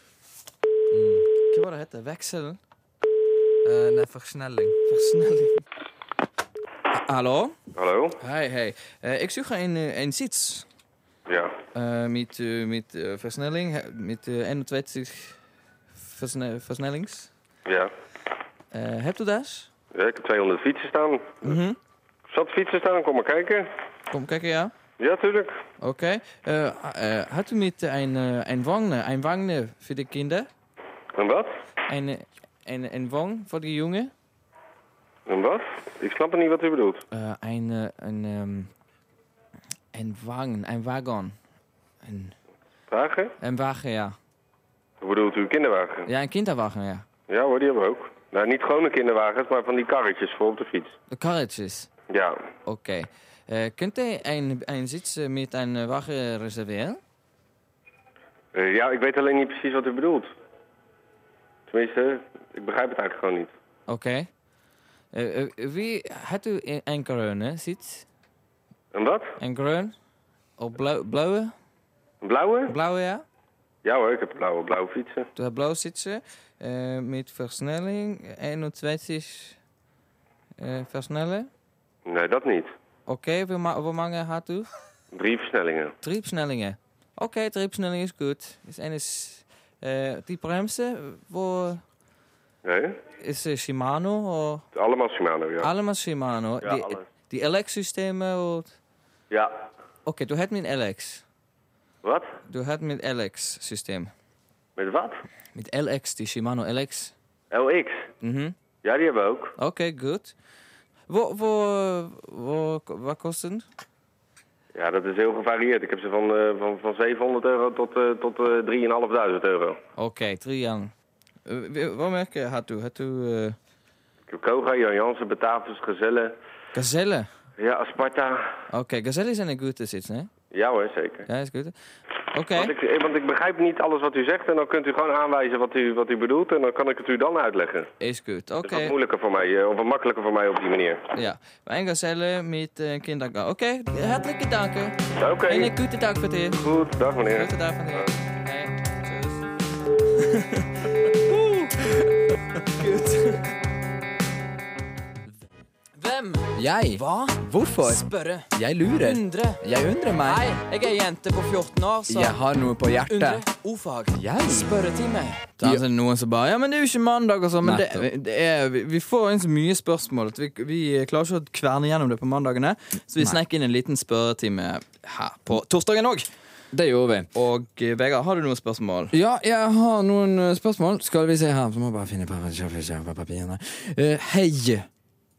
Hva var det hette? Vekselen? nei, forsnelling. Versnelling? Hallo? Hallo? Hei, hei. Eh, jeg søker en, eh, en sits. Ja. Eh, mitt eh, mitt eh, versnelling he- Mitt eh, 21 versne, versnellings. Ja. Eh, heb je dat? Ja, Ik heb 200 fietsen staan. Zat fietsen staan, kom maar kijken. Kom kijken, ja. Ja, tuurlijk. Oké. Eh, eh, had u met een, eh, een wangne, een wangne voor de kinderen? En wat? Een, eh, een, een wang voor de jongen? En wat? Ik snap niet wat u bedoelt. Eh, een, eh, een, ehm, een wang, een wagon. Een, Wagen? een wagen, ja. Hoe bedoelt u een kinderwagen? Ja, een kinderwagen, ja. Ja hoor, die hebben we ook. Nou, niet gewone kinderwagens, maar van die karretjes voor op de fiets. De karretjes. Ja. Oké. Eh, kunt u een, een zits eh, met een eh, wagen reserveren? Eh, ja, ik weet alleen niet precies wat u bedoelt. Tenminste, ik begrijp het eigenlijk gewoon niet. Oké. Eh, eh, wie had u een- een groen, hè, zits? En wat? Een groen? Of blauw, blauwe? Een blauwe? Blauwe, ja. Ja hoor, ik heb blauwe, blauwe fietsen. De blauw zitsen eh, met versnelling 21 eh, versnellen. Nee, dat niet. Oké, wie ma- hoe mange had u? Drie versnellingen. Triebsnellingen. Oké, triebsnelling is goed. Is en is eh, die bremsen voor Nee? is eh, Shimano of Allemaal Shimano, ja. allemaal Shimano. Ja, die alles. die LX-systemen. Oké, Ja. du hebt met LX. Wat? Du hebt met LX-systeem. Met wat? Met LX, die Shimano LX. LX. Mhm. Ja, die hebben we ook. Oké, goed. Wo, wo, wo, wat kost het? Ja, dat is heel gevarieerd. Ik heb ze van, eh, van, van 700 euro tot, eh, tot eh 3.500 euro. Oké, Trian. Wat merk had u? Had u eh, Ik heb Koga, Jan Jansen, Batavus, Gezelle. Gazelle? Ja, Asparta. Oké, Gazelle zijn een goede zits, hè? Ja hoor, zeker. Ja, is goed. Oké. Want ik, eh, want ik begrijp niet alles wat u zegt en dan kunt u gewoon aanwijzen wat u, wat u bedoelt en dan kan ik het u dan uitleggen. Is goed, Dat is oké. wat moeilijker voor mij, eh, of wat makkelijker voor mij op die manier. Ja, mijn gazelle met uh, kindergang. Oké, hartelijke danken. Oké, En een goede dag voor de goed. Dag meneer. Goede dag van de Hei, tjus. Hvem? Jeg? Hva? Hvorfor? Spørre. Jeg lurer. Undre. Jeg undrer Hei, meg. jeg er jente på 14 år, så Jeg har noe på Undre. hjertet. Ordfag. Jeg? Spørretime. Det er altså noen som bare Ja, men det er jo ikke mandag og sånn. Men det, det er, vi- vi får inn så mye spørsmål at vi, vi klarer ikke å kverne gjennom det på mandagene. Så vi snek inn en liten spørretime her på torsdagen òg. Det gjorde vi. Og eh, Vegard, har du noen spørsmål? Ja, jeg har noen eh, spørsmål. Skal vi se her. Så må jeg bare finne på på papirene. Eh, Hei.